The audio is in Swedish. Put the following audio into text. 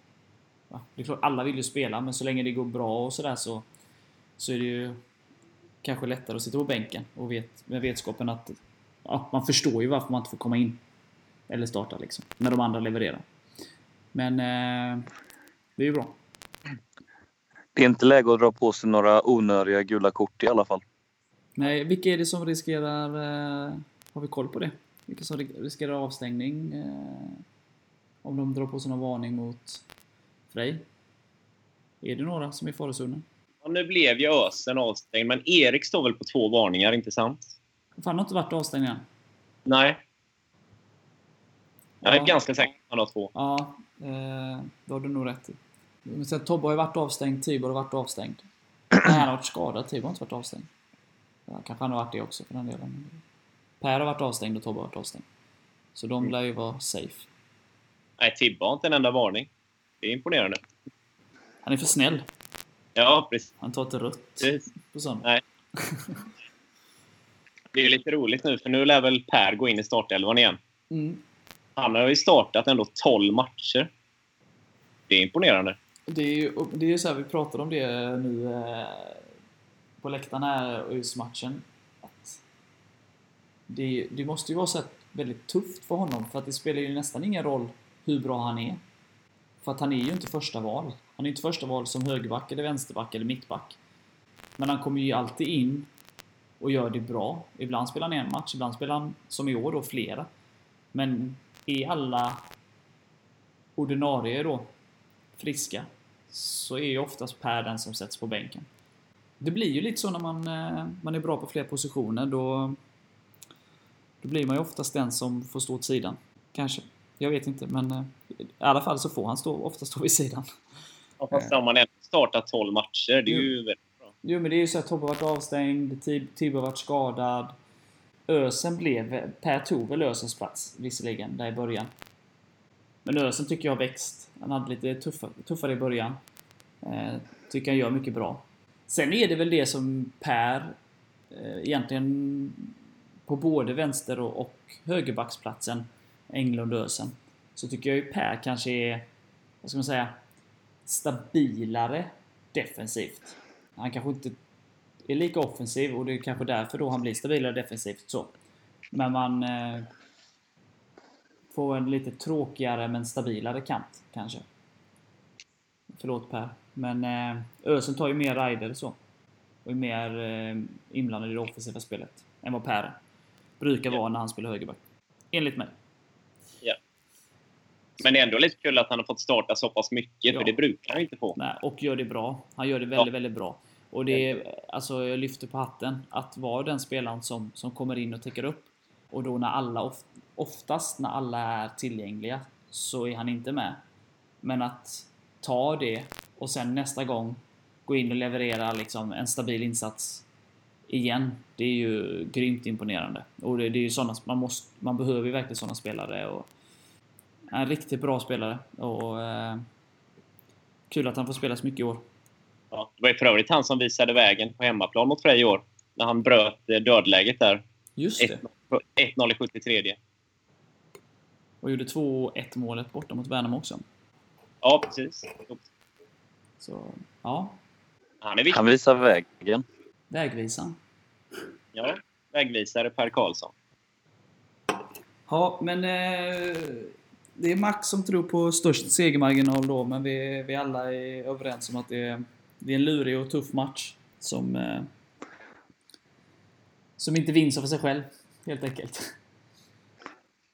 Ja, det är klart, alla vill ju spela, men så länge det går bra och sådär så, så är det ju kanske lättare att sitta på bänken och vet, med vetskapen att ja, man förstår ju varför man inte får komma in. Eller starta liksom, när de andra levererar. Men eh, det är ju bra. Det är inte läge att dra på sig några onödiga gula kort i alla fall. Nej, vilka är det som riskerar... Eh, har vi koll på det? Vilka som ri- riskerar avstängning? Eh, om de drar på sig någon varning mot Frej? Är det några som är i farozonen? Ja, nu blev ju Ösen avstängd, men Erik står väl på två varningar, inte sant? Fan, har inte varit avstängd än. Nej. Jag är Ja. ganska säker på att han har två. Ja, eh, det har du nog rätt i. Men sen Tobbe har ju varit avstängd, Tibor har varit avstängd. Nej, han har varit skadad. Tibor har inte varit avstängd. Ja, kanske han har varit det också för den delen. Per har varit avstängd och Tobbe har varit avstängd. Så de lär ju vara safe. Nej, Tibbe har inte en enda varning. Det är imponerande. Han är för snäll. Ja, precis. Han tar inte rött Precis. på sånt. Nej. Det är lite roligt nu, för nu lär väl Per gå in i startelvan igen. Mm. Han har ju startat ändå 12 matcher. Det är imponerande. Det är ju det är ju så här, vi pratade om det nu eh, på läktaren här och just matchen. Att det, det måste ju vara så här väldigt tufft för honom för att det spelar ju nästan ingen roll hur bra han är. För att han är ju inte första val. Han är inte första val som högerback eller vänsterback eller mittback. Men han kommer ju alltid in och gör det bra. Ibland spelar han en match, ibland spelar han som i år då flera. Men är alla ordinarie då friska så är ju oftast Per den som sätts på bänken. Det blir ju lite så när man, eh, man är bra på fler positioner. Då, då blir man ju oftast den som får stå åt sidan. Kanske. Jag vet inte, men eh, i alla fall så får han stå, ofta stå vid sidan. Ja, Fast har man ändå startat 12 matcher, det är ju väldigt bra. Jo, men det är ju så att Tobbe har varit avstängd, Tib- Tibbe har varit skadad. Ösen blev... Per tog väl Ösens plats, visserligen, där i början. Men Ösen tycker jag har växt. Han hade lite tuffa, tuffare i början. Eh, tycker han gör mycket bra. Sen är det väl det som Per eh, egentligen på både vänster och, och högerbacksplatsen, Englund och Ösen, så tycker jag ju Per kanske är, vad ska man säga, stabilare defensivt. Han kanske inte är lika offensiv och det är kanske därför då han blir stabilare defensivt så. Men man eh, får en lite tråkigare men stabilare kant kanske. Förlåt Per. Men eh, Ösen tar ju mer rider så. Och är mer eh, inblandad i det offensiva spelet än vad Per är brukar vara när han spelar högerback. Enligt mig. Men det är ändå lite kul att han har fått starta så pass mycket, Ja. för det brukar han inte få. Nej, och gör det bra. Han gör det väldigt, Ja. väldigt bra. Och det är, alltså jag lyfter på hatten. Att vara den spelaren som, som kommer in och täcker upp. Och då när alla, of, oftast när alla är tillgängliga, så är han inte med. Men att ta det och sen nästa gång gå in och leverera liksom en stabil insats igen. Det är ju grymt imponerande. Och det, det är ju såna, man, måste, man behöver ju verkligen sådana spelare. Och en riktigt bra spelare. Och eh, Kul att han får spela så mycket i år. Ja, det var ju för övrigt han som visade vägen på hemmaplan mot Frej i år. När han bröt eh, dödläget där. Just det. 1-0 i 73. Och gjorde 2-1 målet borta mot Värnamo också. Ja, precis. Så, ja. Han är. Han visar vägen. Vägvisaren. Ja, vägvisare Per Karlsson. Ja, men eh, det är Max som tror på störst segermarginal då, men vi, vi alla är överens om att det är, det är en lurig och tuff match som, eh, som inte vinns av sig själv, helt enkelt.